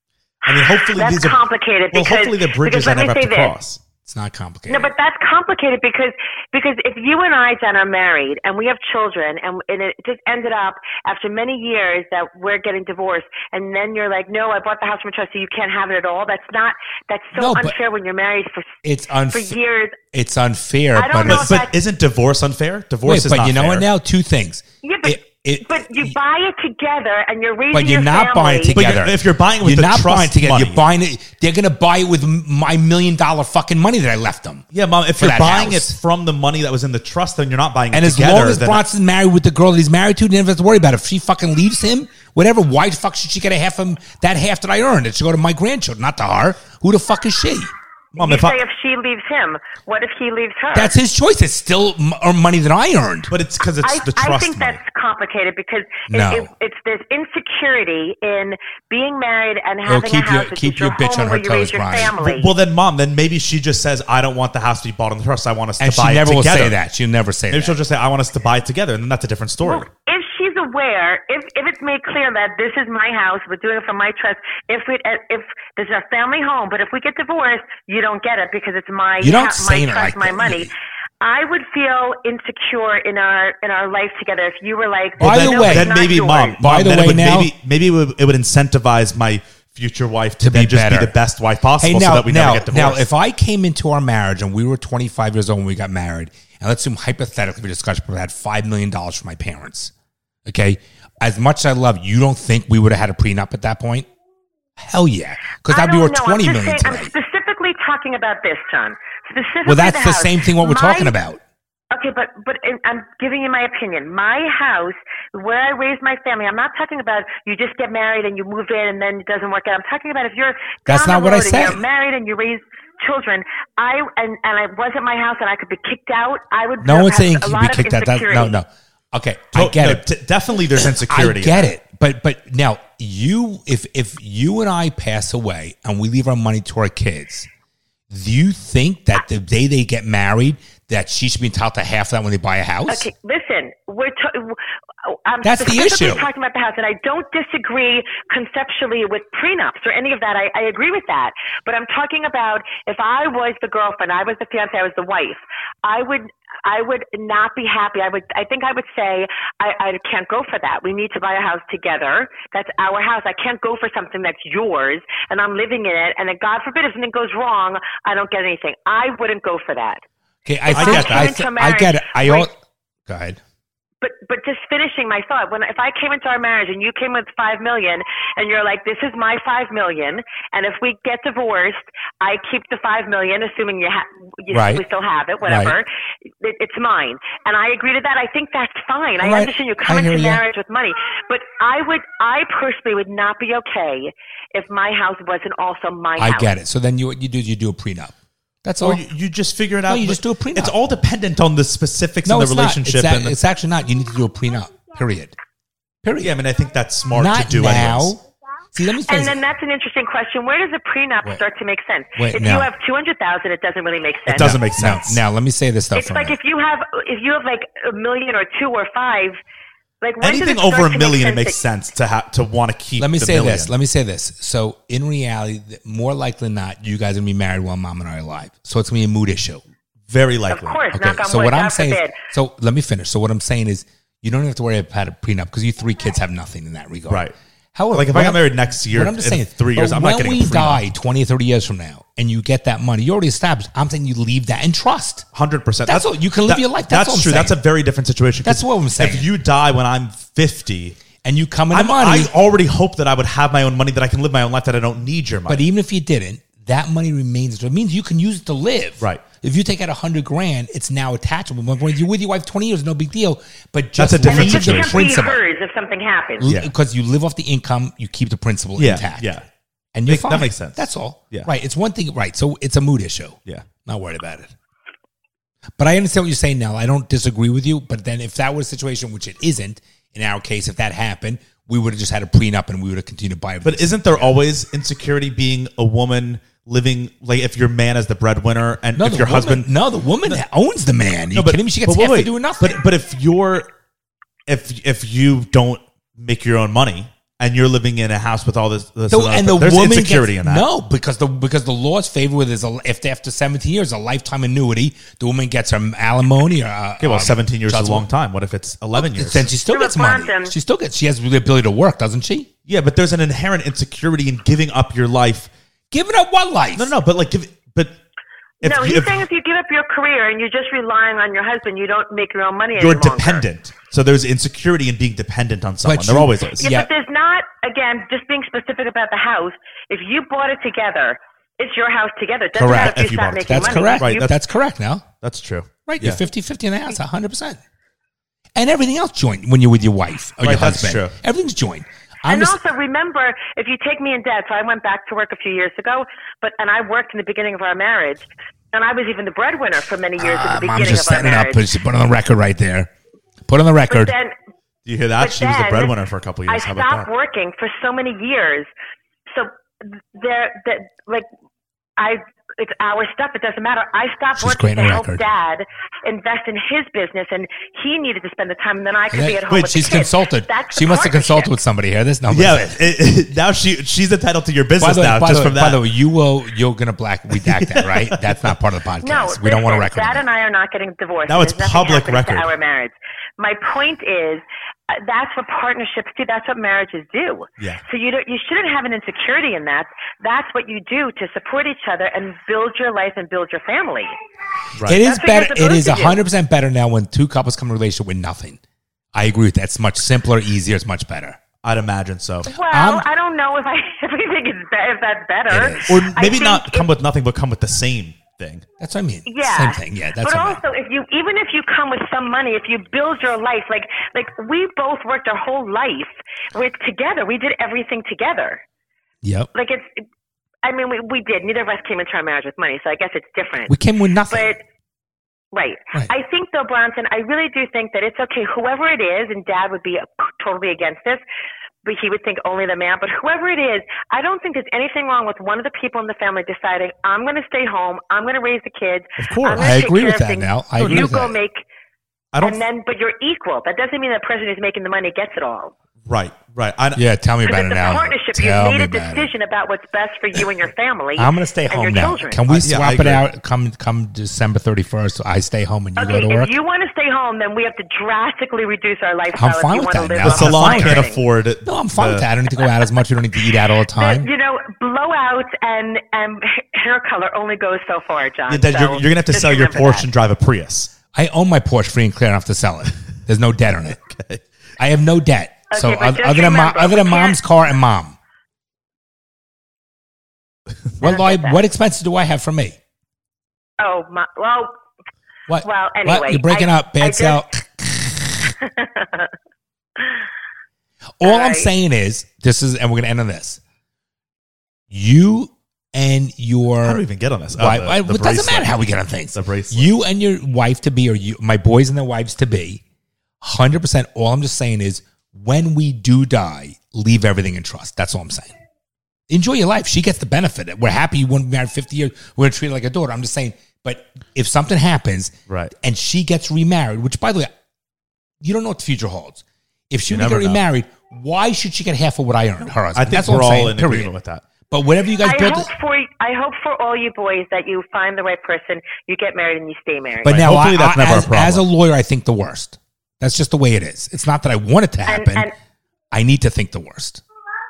I mean, hopefully That's these are complicated Well, because- hopefully the because bridges I let me never have say to this. cross. It's not complicated. No, but that's complicated because because if you and I, Jen, are married and we have children, and, and it just ended up after many years that we're getting divorced, and then you're like, no, I bought the house from a trust, so you can't have it at all. That's not that's No, so but- unfair when you're married for it's for unfair. years. It's unfair. I don't but know it's- But, if but that's- isn't divorce unfair? Divorce Wait, is but not you know fair. what? Now two things. Yeah, but It- it- but you buy it together, and you're raising But you're your not buying it family. But together. you're- if you're buying it with you're the not trust buying it together. You're money. buying it. They're gonna buy it with m- my million dollar fucking money that I left them. Yeah, mom. If For you're that buying house. it from the money that was in the trust, then you're not buying And it as together. long as then- Bronson's married with the girl that he's married to, he never has to worry about it. If she fucking leaves him, whatever, why the fuck should she get a half of that half that I earned? It should go to my grandchildren, not to her. Who the fuck is she? Mom, You if I- say if she leaves him, what if he leaves her? um, That's his choice. It's still m- or money that I earned. but it's because it's I, the I trust think money. that's complicated because it, No. it, it's there's insecurity in being married and Well, having keep a your- house. which keep is your your bitch home on where her you raise toes, your Brian. Family. Well, then, mom. Then maybe she just says, "I don't want the house to be bought on the trust. I want us and to she buy it never together." will say that. She'll never say Maybe that. she'll just say, "I want us to buy it together," and then that's a different story. Well, if she's aware, if if it's made clear that this is my house, we're doing it for my trust. If we uh, if this is our family home, but if we get divorced, you don't get it because it's my You don't ha- say it my like trust, my that. money. I would feel insecure in our in our life together if you were like, By no, the it's way- then not maybe, yours. mom. By mom, the then it way, would now- maybe maybe it would, it would incentivize my future wife to, be then just better. be the best wife Hey, possible, now, so that we now, never get now, divorced. if I came into our marriage and we were 25 years old when we got married, and let's assume hypothetically we discussed, but I had $5 million from my parents, okay? As much as I love you, you don't think we would have had a prenup at that point? Hell yeah. Because I I'd be don't worth know. I'm $20 just million saying- today. I'm specifically talking about this, John. Specifically Well, that's the house. same thing what we're My- talking about. Okay, but but and I'm giving you my opinion. My house, where I raised my family. I'm not talking about you just get married and you move in and then it doesn't work out. I'm talking about if you're That's down not the what I road and said. You're married and you raise children. I and and it wasn't my house and I could be kicked out. I would. No have one's saying a you lot be of kicked out. That, no, insecurity. no. Okay, I Oh, get no, it. d- definitely, there's insecurity. I get it, but but now you, if if you and I pass away and we leave our money to our kids, do you think that the day they get married that she should be entitled to half that when they buy a house? Okay, listen, we're um, t- I'm That's the specifically issue. talking about the house, and I don't disagree conceptually with prenups or any of that. I, I agree with that, but I'm talking about if I was the girlfriend, I was the fiance, I was the wife, I would. I would not be happy. I would. I think I would say I, I can't go for that. We need to buy a house together. That's our house. I can't go for something that's yours, and I'm living in it. And then God forbid if something goes wrong, I don't get anything. I wouldn't go for that. Okay, I, I think, get that. I, thi- I get it. I all, Like- go ahead. but but just finishing my thought when if i came into our marriage and you came with five million and you're like this is my five million and if we get divorced i keep the five million assuming you, ha- you Right. we still have it whatever it, it's mine and i agree to that i think that's fine All i right. understand you I come hear into ya. marriage with money but i would i personally would not be okay if my house wasn't also my I house get it. So then you what you do is you do a prenup. That's all. Or Oh, you, you just figure it out. you but just do a prenup. It's all dependent on the specifics no, of it's the not. relationship. It's, a- and the- it's actually not. You need to do a prenup. Period. Period. yeah, I mean, I think that's smart not to do now. anyways. See, let me say and this. then that's an interesting question. Where does a prenup Wait. start to make sense? Wait, if now. you have two hundred thousand, it doesn't really make sense. doesn't make Now- sense. Now, let me say this stuff. It's like if you have if you have like a million or two or five, like when does Anything it start over a to make million, it sense makes that- sense to ha- to want to keep. Let me the say million. this. Let me say this. So in reality, th- more likely than not, you guys are gonna be married while mom and I are alive. So it's gonna be a mood issue. Very Of likely. course, Okay. knock on So wood. what God I'm saying. Is, forbid. so let me finish. So what I'm saying is, you don't have to worry about a prenup because you three kids have nothing in that regard. Right. However, Like, if I what got I'm- married next year, what I'm just in saying, three years, but I'm not when getting a we prenup. die 20, 30 years from now, and you get that money, you already established. I'm saying you leave that in trust. Hundred percent. That's all. You can live your life. That's all I'm true. saying. That's a very different situation. 'cause That's what I'm saying. If you die when I'm fifty, And you come in I'm, money. I already hope that I would have my own money that I can live my own life that I don't need your money. But even if you didn't, that money remains. So It means you can use it to live. Right. If you take out a hundred grand, it's now attachable. When when you're with your wife twenty years, no big deal. But just That's a different And it leave just the situation. becomes be principal hers if something happens. Yeah. because you live off the income, you keep the principal Yeah, intact. yeah. and you're Make- that fine. makes sense. That's all. Yeah. right. It's one thing. Right, so it's a mood issue. Yeah. Not worried about it. But I understand what you're saying now. I don't disagree with you. But then if that was a situation, which it isn't, in our case, if that happened, we would have just had a prenup and we would have continued to buy. But isn't there always insecurity being a woman living like if your man is the breadwinner and if the your woman, husband No, the woman owns the man. Are you No, but- kidding me? She but gets wait, half for wait. doing nothing. But but if you're if if you don't make your own money and you're living in a house with all this, this So, other and the stuff, there's woman insecurity gets, in that. No, because the because the law is favored with is a, if after 17 years a lifetime annuity, the woman gets her alimony or uh, Okay, well, um, 17 years is child a long time. What if it's 11 years? Then she still You're gets money. responsive. She still gets. She has the ability to work, doesn't she? yeah, but there's an inherent insecurity in giving up your life. Giving up one life. No, no, no, but like give but if, no, you- he's if saying if you give up your career and you're just relying on your husband, you don't make your own money. you're any longer. dependent, so there's insecurity in being dependent on someone. But there you- always is. Yeah, Yeah. but there's not. Again, just being specific about the house. If you bought it together, it's your house together. It doesn't Correct, matter if if you you bought stop it. making That's money. correct. Right, You- that's, correct now. That's true. Right. Yeah. You're 50 50 in the house, 100%. And everything else joint when you're with your wife or Right, your that's husband. true. Everything's joined. I'm and just- also remember, if you take me and Dad, so I went back to work a few years ago, but and I worked in the beginning of our marriage, and I was even the breadwinner for many years at the Um, I'm beginning Ah, just of our setting it up. marriage. Put, put on the record right there. Put on the but record. then, Do you hear that? But She was the then breadwinner for a couple of years. I How about stopped that? working for so many years. So th- there, that like I, it's our stuff. It doesn't matter. I stopped She's great working to on help record. Dad invest in his business, and he needed to spend the time, and then I could That- be at home. wait, with she's the kids. consulted. That's She the must have consulted partnership. with somebody here. This number. Yeah, it, it, now she she's entitled to your By business the, way, now by, just the way, from by that. the way, you will, you're going to black redact that, right? That's not part of the podcast. No, we don't want to record listen, Dad that. and I are not getting divorced. Now it's There's nothing public happening to record. Our marriage. My point is, uh, that's what partnerships do. That's what marriages do. Yeah. So you don't, you shouldn't have an insecurity in that. That's what you do to support each other and build your life and build your family. Right. It is That's what you're better. It is supposed to do. 100% better now when two couples come in a relationship with nothing. I agree with that. It's much simpler, easier. It's much better. I'd imagine so. Well, I'm- I don't know if I if we think it's be- if that's better. It is. Or I maybe think not if- come with nothing, but come with the same thing. That's what I mean. Yeah. Same thing. Yeah. That's but what I mean. also, if you even if you come with some money, if you build your life, like like we both worked our whole life with together. We did everything together. Yep. like it's i mean we, we did neither of us came into our marriage with money so i guess it's different We came with nothing. but right. Right. i think though bronson i really do think that it's okay whoever it is and dad would be totally against this but he would think only the man but whoever it is i don't think there's anything wrong with one of the people in the family deciding i'm going to stay home i'm going to raise the kids Of course. I'm gonna I take agree care with of that things. now. I agree you with go that. make I don't. and then but you're equal that doesn't mean the person who's making the money gets it all right, right. I, yeah. Tell me about because it it's a now. partnership Tell you've me made a about it. decision about what's best for you and your family I'm gonna stay and home your now. children. Can we Uh, yeah, I swap it agree. out? Come come December 31st. So I stay home and you Okay, go to work. if you want to stay home, then we have to drastically reduce our lifestyle. I'm fine if you with want that to live now. on the I'm salon fine can't with it. afford it. no, I'm fine the- with that. I don't need to go out as much. You don't need to eat out all the time. You know, blowouts and and hair color only goes so far, John. Yeah, that so you're, you're gonna have to just sell your remember Porsche that. and drive a Prius. I own my Porsche free and clear enough to sell it. There's no debt on it. I have no debt. Okay, so but oth- just other than mom, remember, other than we mom's can't- car and mom, what do I, get that. what expenses do I have for me? Oh my! Well, What? Well, What? anyway, you're breaking I- up. Bad I just- sell. All I'm Right. saying is this is, and we're going to end on this. You and your How do we even get on this? Oh, Why- the- why- the it doesn't bracelet. matter how we get on things. The bracelet. You and your wife to be, or you, my boys and their wives to be, hundred percent. All I'm just saying is, when we do die, leave everything in trust. That's all I'm saying. Enjoy your life. She gets the benefit. We're happy when we married 50 years. We're gonna treat her like a daughter. I'm just saying. But if something happens, Right. and she gets remarried, which by the way, you don't know what the future holds. If she You would get never know. remarried, why should she get half of what I earned? Her husband. I think That's we're all all I'm saying, in period. agreement with that. But whatever you guys I built, hope for I hope for all you boys that you find the right person, you get married, and you stay married. But now, Hopefully I, that's I- never a as, problem. as a lawyer, I think the worst. That's just the way it is. It's not that I want it to and, happen. and I need to think the worst.